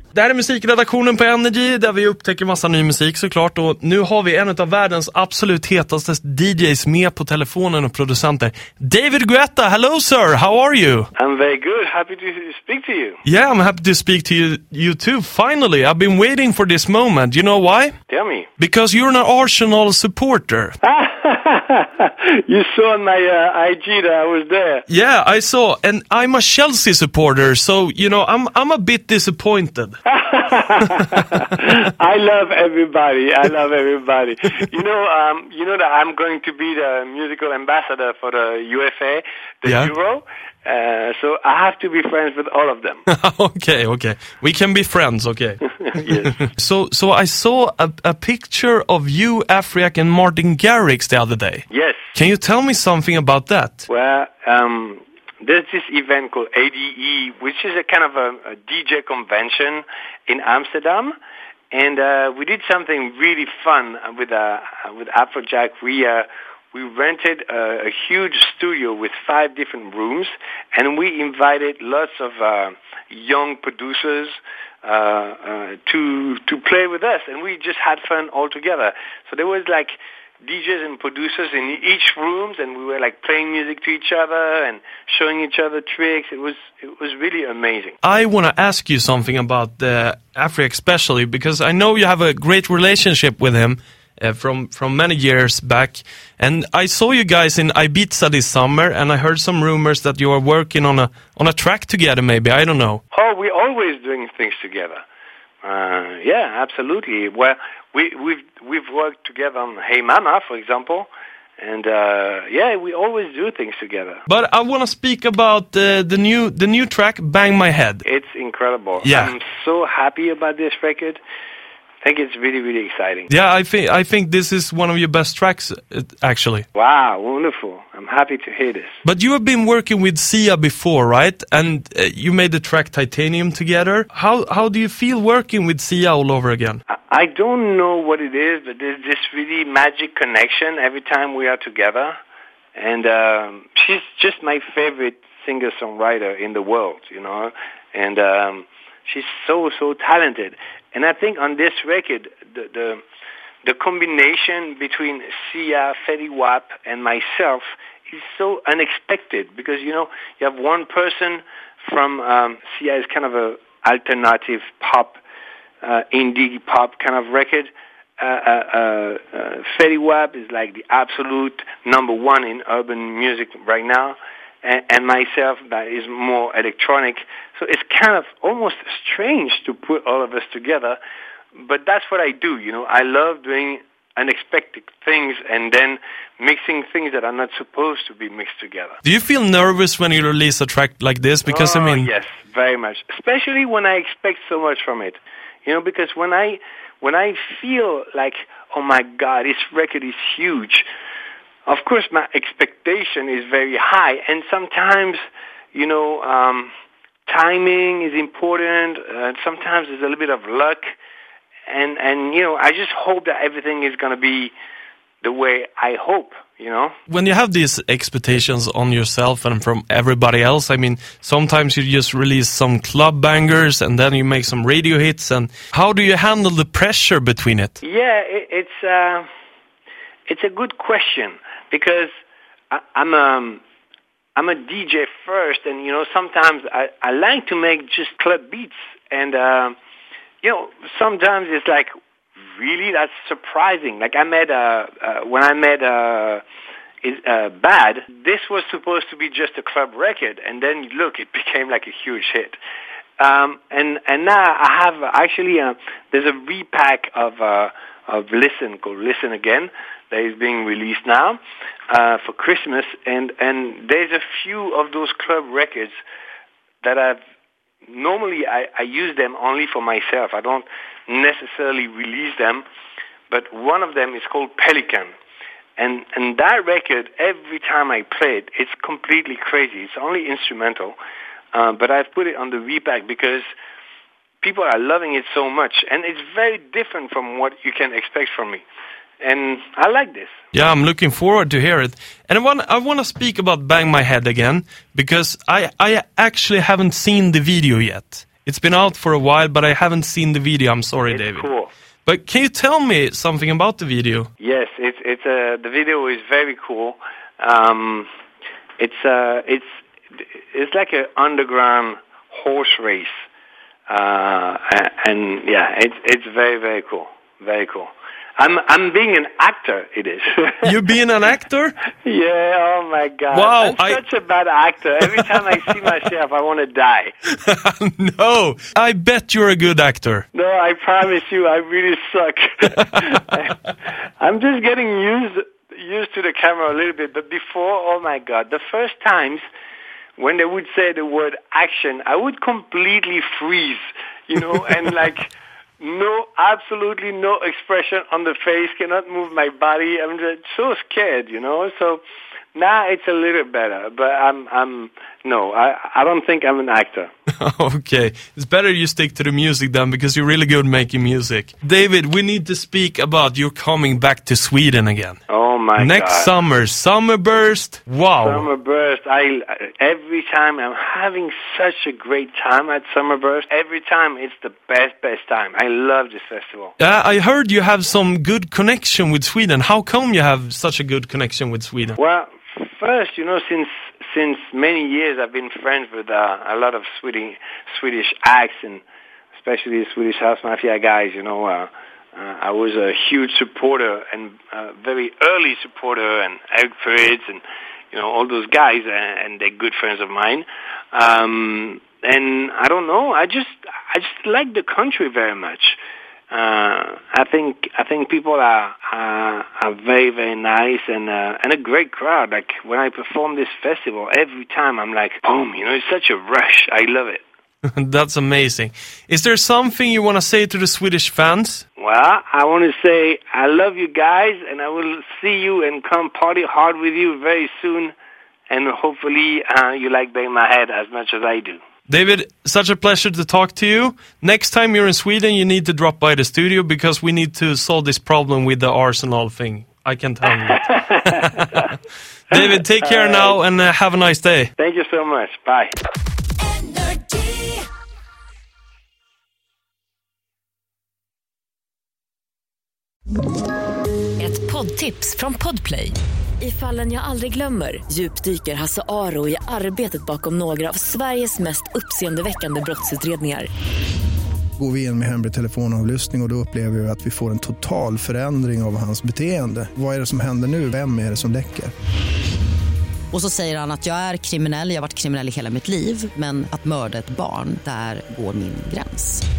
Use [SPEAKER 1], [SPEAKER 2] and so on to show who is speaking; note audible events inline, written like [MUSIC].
[SPEAKER 1] Det här är musikredaktionen på Energy där vi upptäcker massa ny musik såklart och nu har vi en av världens absolut hetaste DJs med på telefonen och producenter. David Guetta, hello sir, how are you?
[SPEAKER 2] I'm very good. Happy to speak to you.
[SPEAKER 1] Yeah, I'm happy to speak to you, you too, finally. I've been waiting for this moment. You know why?
[SPEAKER 2] Tell me.
[SPEAKER 1] Because you're an Arsenal supporter. [LAUGHS] [LAUGHS]
[SPEAKER 2] you saw on my uh, IG that I was there.
[SPEAKER 1] Yeah, I saw, and I'm a Chelsea supporter, so you know I'm I'm a bit disappointed. [LAUGHS]
[SPEAKER 2] I love everybody. I love everybody. You know, um, you know that I'm going to be the musical ambassador for the UEFA, the
[SPEAKER 1] Yeah.
[SPEAKER 2] Euro. Uh, so I have to be friends with all of them. [LAUGHS]
[SPEAKER 1] okay, okay, we can be friends. Okay.
[SPEAKER 2] yes.
[SPEAKER 1] So so I saw a, a picture of you, Afrojack, and Martin Garrix the other day.
[SPEAKER 2] Yes.
[SPEAKER 1] Can you tell me something about that?
[SPEAKER 2] Well, um, there's this event called ADE, which is a kind of a, a DJ convention in Amsterdam. And uh, we did something really fun with uh, with Afrojack. We uh, we rented a, a huge studio with five different rooms, and we invited lots of uh, young producers uh, uh, to to play with us, and we just had fun all together. So there was like DJs and producers in each rooms, and we were like playing music to each other and showing each other tricks. It was it was really amazing.
[SPEAKER 1] I want to ask you something about the Afrojack, especially because I know you have a great relationship with him uh, from from many years back, and I saw you guys in Ibiza this summer, and I heard some rumors that you are working on a on a track together. Maybe I don't know.
[SPEAKER 2] Oh, we're always doing things together. Uh, yeah, absolutely. Well, we, we've we've worked together on Hey Mama, for example, and uh, yeah, we always do things together.
[SPEAKER 1] But I want to speak about the the new the new track, "Bang My Head."
[SPEAKER 2] It's incredible.
[SPEAKER 1] Yeah.
[SPEAKER 2] I'm so happy about this record. I think it's really, really exciting.
[SPEAKER 1] Yeah, I think I think this is one of your best tracks, uh, actually.
[SPEAKER 2] Wow, wonderful. I'm happy to hear this.
[SPEAKER 1] But you have been working with Sia before, right? And uh, you made the track Titanium together. How how do you feel working with Sia all over again?
[SPEAKER 2] I- I don't know what it is, but there's this really magic connection every time we are together. And um, she's just my favorite singer-songwriter in the world, you know. And um, she's so, so talented. And I think on this record, the, the, the combination between Sia, Fetty Wap, and myself is so unexpected because, you know, you have one person from um, Sia is kind of a alternative pop uh, indie pop kind of record. Uh, uh, uh, uh, Fetty Wap is like the absolute number one in urban music right now, and, and myself that is more electronic. So it's kind of almost strange to put all of us together, but that's what I do. You know, I love doing unexpected things and then mixing things that are not supposed to be mixed together.
[SPEAKER 1] Do you feel nervous when you release a track like this? Because
[SPEAKER 2] oh,
[SPEAKER 1] I mean,
[SPEAKER 2] yes, very much. Especially when I expect so much from it. You know, because when I when I feel like, oh my God, this record is huge. Of course, my expectation is very high, and sometimes, you know, um, timing is important. Uh, sometimes there's a little bit of luck, and and you know, I just hope that everything is going to be the way I hope. You know.
[SPEAKER 1] when you have these expectations on yourself and from everybody else, I mean, sometimes you just release some club bangers and then you make some radio hits. And how do you handle the pressure between it?
[SPEAKER 2] Yeah, it, it's uh, it's a good question because I, I'm um I'm a DJ first, and you know sometimes I, I like to make just club beats, and uh, you know sometimes it's like really that's surprising. Like I made uh, uh when I made uh, is uh, bad. This was supposed to be just a club record, and then look, it [LAUGHS] became like a huge hit. Um, and and now I have actually uh, there's a repack of uh, of Listen called Listen Again that is being released now uh, for Christmas, and and there's a few of those club records that I've normally I, I use them only for myself. I don't necessarily release them, but one of them is called Pelican. And and that record, every time I play it, it's completely crazy. It's only instrumental, uh, but I've put it on the repack because people are loving it so much, and it's very different from what you can expect from me. and I like this.
[SPEAKER 1] Yeah, I'm looking forward to hear it. And I want I want to speak about Bang My Head again because I I actually haven't seen the video yet. It's been out for a while, but I haven't seen the video. I'm sorry,
[SPEAKER 2] It's
[SPEAKER 1] David.
[SPEAKER 2] cool.
[SPEAKER 1] But can you tell me something about the video?
[SPEAKER 2] Yes, it's it's uh, the video is very cool. Um, it's uh, it's it's like an underground horse race, uh, and yeah, it's it's very very cool, very cool. I'm I'm being an actor. It is. [LAUGHS]
[SPEAKER 1] You being an actor?
[SPEAKER 2] yeah. Oh my God.
[SPEAKER 1] Wow,
[SPEAKER 2] I'm
[SPEAKER 1] I-
[SPEAKER 2] such a bad actor. Every time I see myself, I want to die. [LAUGHS]
[SPEAKER 1] no, I bet you're a good actor.
[SPEAKER 2] No, I promise you, I really suck. [LAUGHS] I'm just getting used used to the camera a little bit, but before, oh my god, the first times when they would say the word action, I would completely freeze, you know, [LAUGHS] and like no, absolutely no expression on the face, cannot move my body. I'm just so scared, you know. So now it's a little better, but I'm I'm no, I I don't think I'm an actor. [LAUGHS]
[SPEAKER 1] okay, it's better you stick to the music then because you're really good making music. David, we need to speak about you coming back to Sweden again.
[SPEAKER 2] Oh my
[SPEAKER 1] Next
[SPEAKER 2] god.
[SPEAKER 1] summer, Summerburst. Wow.
[SPEAKER 2] Summerburst. I every time I'm having such a great time at Summerburst. Every time it's the best, best time. I love this festival.
[SPEAKER 1] Uh, I heard you have some good connection with Sweden. How come you have such a good connection with Sweden?
[SPEAKER 2] Well, first, you know, since since many years I've been friends with uh, a lot of Swedish Swedish acts and especially Swedish House Mafia guys. You know, uh, uh, I was a huge supporter and uh, very early supporter, and Eric Prydz and you know all those guys, and, and they're good friends of mine. Um, and I don't know, I just I just like the country very much. Uh, I think I think people are are, are very very nice and uh, and a great crowd. Like when I perform this festival, every time I'm like, boom, you know, it's such a rush. I love it. [LAUGHS]
[SPEAKER 1] That's amazing. Is there something you want to say to the Swedish fans?
[SPEAKER 2] Well, I want to say I love you guys, and I will see you and come party hard with you very soon. And hopefully, uh, you like Bang My Head as much as I do.
[SPEAKER 1] David, such a pleasure to talk to you. Next time you're in Sweden, you need to drop by the studio because we need to solve this problem with the Arsenal thing. I can tell you. [LAUGHS] David, take care now and uh, have a nice day.
[SPEAKER 2] Thank you so much. Bye.
[SPEAKER 3] Ett poddtips från Podplay. I fallen jag aldrig glömmer djupdyker Hasse Aro i arbetet bakom några av Sveriges mest uppseendeväckande brottsutredningar.
[SPEAKER 4] Går vi in med hemlig telefonavlyssning och, och då upplever vi att vi får en total förändring av hans beteende. Vad är det som händer nu? Vem är det som läcker?
[SPEAKER 5] Och så säger han att jag är kriminell, jag har varit kriminell i hela mitt liv men att mörda ett barn, där går min gräns.